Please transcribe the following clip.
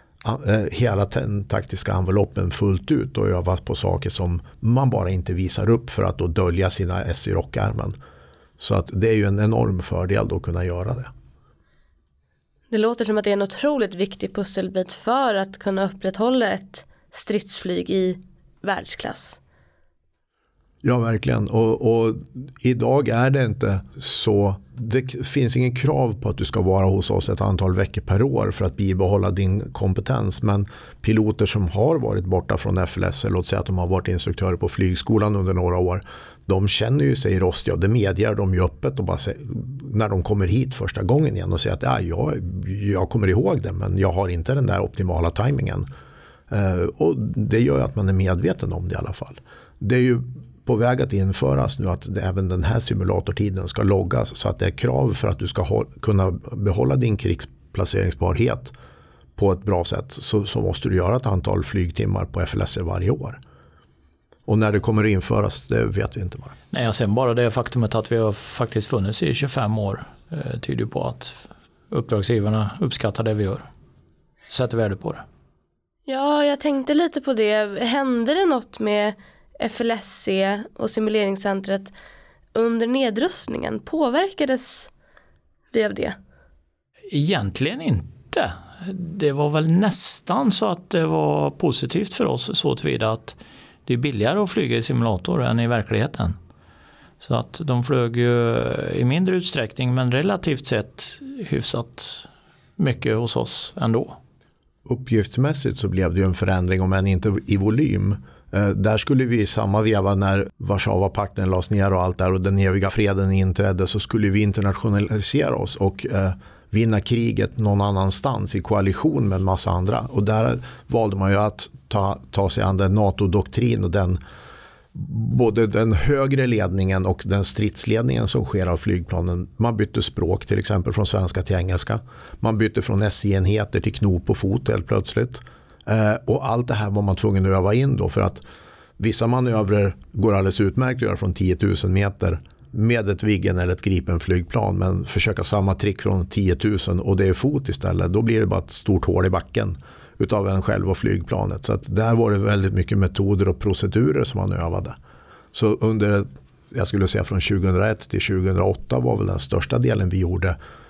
eh, hela den taktiska enveloppen fullt ut och öva på saker som man bara inte visar upp för att då dölja sina S i rockärmen. Så att det är ju en enorm fördel då att kunna göra det. Det låter som att det är en otroligt viktig pusselbit för att kunna upprätthålla ett stridsflyg i världsklass. Ja, verkligen. Och, och, idag är det inte så. Det finns ingen krav på att du ska vara hos oss ett antal veckor per år för att bibehålla din kompetens. Men piloter som har varit borta från FLS, eller låt säga att de har varit instruktörer på flygskolan under några år. De känner ju sig rostiga och det medger de ju öppet och bara säger, när de kommer hit första gången igen och säger att ja, jag, jag kommer ihåg det men jag har inte den där optimala tajmingen. Eh, och det gör att man är medveten om det i alla fall. Det är ju på väg att införas nu att även den här simulatortiden ska loggas så att det är krav för att du ska kunna behålla din krigsplaceringsbarhet på ett bra sätt så, så, måste du göra ett antal flygtimmar på FLS varje år. Och när det kommer att införas, det vet vi inte bara. Nej, och sen bara det faktumet att vi har faktiskt funnits i 25 år eh, tyder på att uppdragsgivarna uppskattar det vi gör. Sätter värde på det. Ja, jag tänkte lite på det. Hände det något med FLSC och simuleringscentret under nedrustningen? Påverkades vi av det? Egentligen inte. Det var väl nästan så att det var positivt för oss så tillvida att det är billigare att flyga i simulator än i verkligheten. Så att de flög ju i mindre utsträckning men relativt sett hyfsat mycket hos oss ändå. Uppgiftsmässigt så blev det ju en förändring om än inte i volym. Eh, där skulle vi i samma veva när Warszawapakten lades ner och allt där och den eviga freden inträdde så skulle vi internationalisera oss och eh, vinna kriget någon annanstans i koalition med en massa andra. Och där valde man ju att ta, ta sig an den NATO-doktrin och den både den högre ledningen och den stridsledningen som sker av flygplanen. Man bytte språk till exempel från svenska till engelska. Man bytte från SJ-enheter till knop och fot helt plötsligt. Eh, och allt det här var man tvungen att öva in då för att vissa manövrer går alldeles utmärkt att göra från 10 000 meter med ett Viggen eller ett Gripen flygplan men försöka samma trick från 10 000 och det är fot istället. Då blir det bara ett stort hål i backen utav en själv och flygplanet. Så att där var det väldigt mycket metoder och procedurer som man övade. Så under, jag skulle säga från 2001 till 2008 var väl den största delen vi gjorde